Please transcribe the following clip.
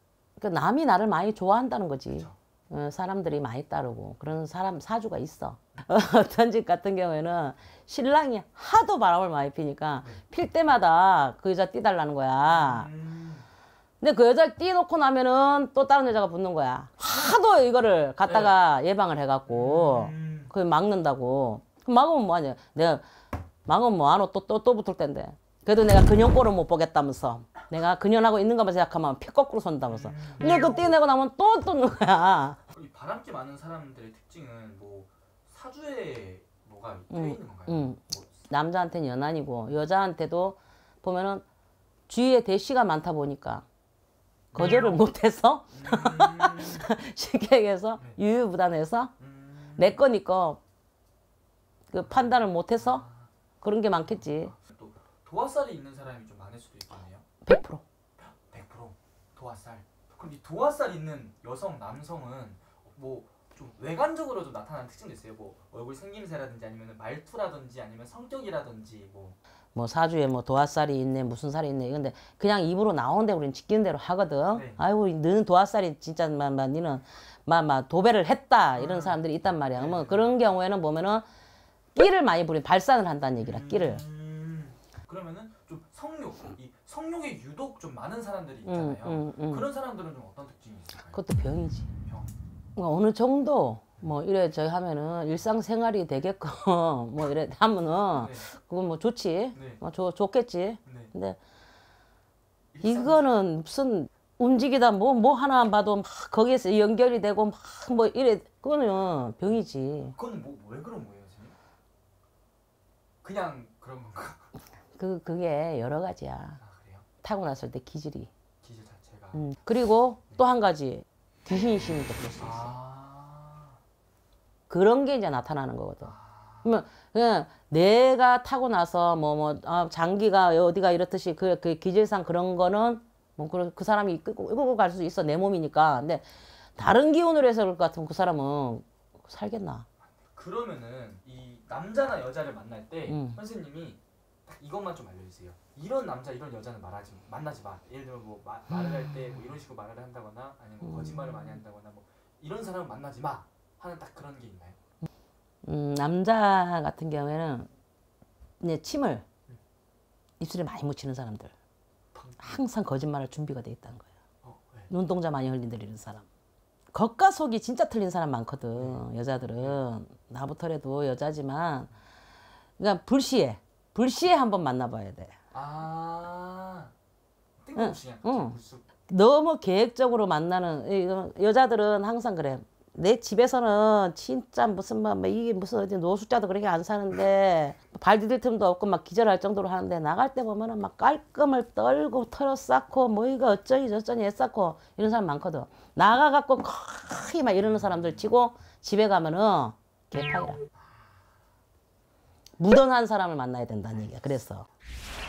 그 남이 나를 많이 좋아한다는 거지. 어, 사람들이 많이 따르고 그런 사람 사주가 있어. 어떤 집 같은 경우에는 신랑이 하도 바람을 많이 피니까 네. 필 때마다 그 여자 띄달라는 거야. 음, 근데 그 여자 띄놓고 나면은 또 다른 여자가 붙는 거야. 하도 이거를 갖다가 예방을 해갖고 음, 그 막는다고. 그럼 막으면 뭐하냐. 내가 막으면 뭐하노 또, 또, 또 붙을 텐데. 그래도 내가 그년꼴을 못 보겠다면서. 내가 그년하고 있는 것만 생각하면 피 거꾸로 선다면서. 근데 그 띄내고 나면 또 뜯는 거야. 이 바람기 많은 사람들의 특징은 뭐 사주에 뭐가 되어 음, 있는 건가요? 음. 뭐, 남자한테는 연한이고 여자한테도 보면은 주위에 대시가 많다 보니까 거절을 못해서 음, 쉽게 얘기해서 유유부단해서 음, 내 거니까 그 판단을 못해서 그런 게 많겠지. 또 도화살이 있는 사람이 좀 많을 수도 있겠네요. 100%. 100% 도화살. 그럼 이 도화살 있는 여성, 남성은 뭐 좀 외관적으로 좀 나타나는 특징도 있어요. 뭐 얼굴 생김새라든지 아니면 말투라든지 아니면 성격이라든지 뭐 뭐 사주에 뭐 도화살이 있네 무슨 살이 있네 근데 그냥 입으로 나오는데 우리는 지키는 대로 하거든. 네. 아이고 너는 도화살이 진짜 막막 니는 막막 도배를 했다 이런 음. 사람들이 있단 말이야. 네, 뭐 네. 그런 경우에는 보면은 끼를 많이 부린 발산을 한다는 얘기라 끼를. 음, 그러면은 좀 성욕, 이 성욕이 유독 좀 많은 사람들이 음, 있잖아요. 음, 음. 그런 사람들은 좀 어떤 특징이 있을까요? 그것도 병이지. 병. 뭐 어느 정도 뭐 이래 저희 하면은 일상생활이 되게끔 뭐 이래 하면은 네, 그건 뭐 좋지. 네, 뭐 좋, 좋겠지. 네. 근데 일상- 이거는 무슨 움직이다 뭐뭐 하나 봐도 막 거기에서 연결이 되고 막 뭐 이래 그거는 병이지. 그건 뭐왜 그런 거예요, 선생님? 그냥 그런 건가? 그 그게 여러 가지야. 아 그래요? 타고 났을 때 기질이. 기질 자체가. 음. 그리고 또한 가지 귀신 신이 또볼수 있어. 아, 그런 게 이제 나타나는 거거든. 아, 그러면 그냥 내가 타고 나서 뭐뭐 아, 장기가 어디가 이렇듯이 그, 그 기질상 그런 거는 뭐 그 그 사람이 끌고 끌고 갈 수 있어 내 몸이니까. 근데 다른 기운으로 해서 그럴 것 같으면 그 사람은 살겠나? 그러면은 이 남자나 여자를 만날 때 음. 선생님이 딱 이것만 좀 알려주세요. 이런 남자 이런 여자는 말하지 만나지 마. 예를 들면 뭐 마- 말을 할 때 뭐 이런 식으로 말을 한다거나 아니면 뭐 거짓말을 많이 한다거나 뭐 이런 사람은 만나지 마 하는 딱 그런 게 있나요? 음, 남자 같은 경우에는 이제 침을 입술에 많이 묻히는 사람들 항상 거짓말할 준비가 돼 있다는 거예요. 어, 네. 눈동자 많이 흘린다는 사람. 겉과 속이 진짜 틀린 사람 많거든. 여자들은 나부터라도 여자지만 그러니까 불시에 불시에 한번 만나봐야 돼. 아, 뜬금없이 응. 불쑥. 너무 계획적으로 만나는 여자들은 항상 그래. 내 집에서는 진짜 무슨 막, 막 이게 무슨 어디 노숙자도 그렇게 안 사는데 발 디딜 틈도 없고 막 기절할 정도로 하는데 나갈 때 보면은 막 깔끔을 떨고 털어 쌓고 뭐 이거 어쩌니 저쩌니 애쌓고 이런 사람 많거든. 나가 갖고 거의 막 이러는 사람들 치고 집에 가면은 개파이라. 무던한 사람을 만나야 된다는 얘기야. 그래서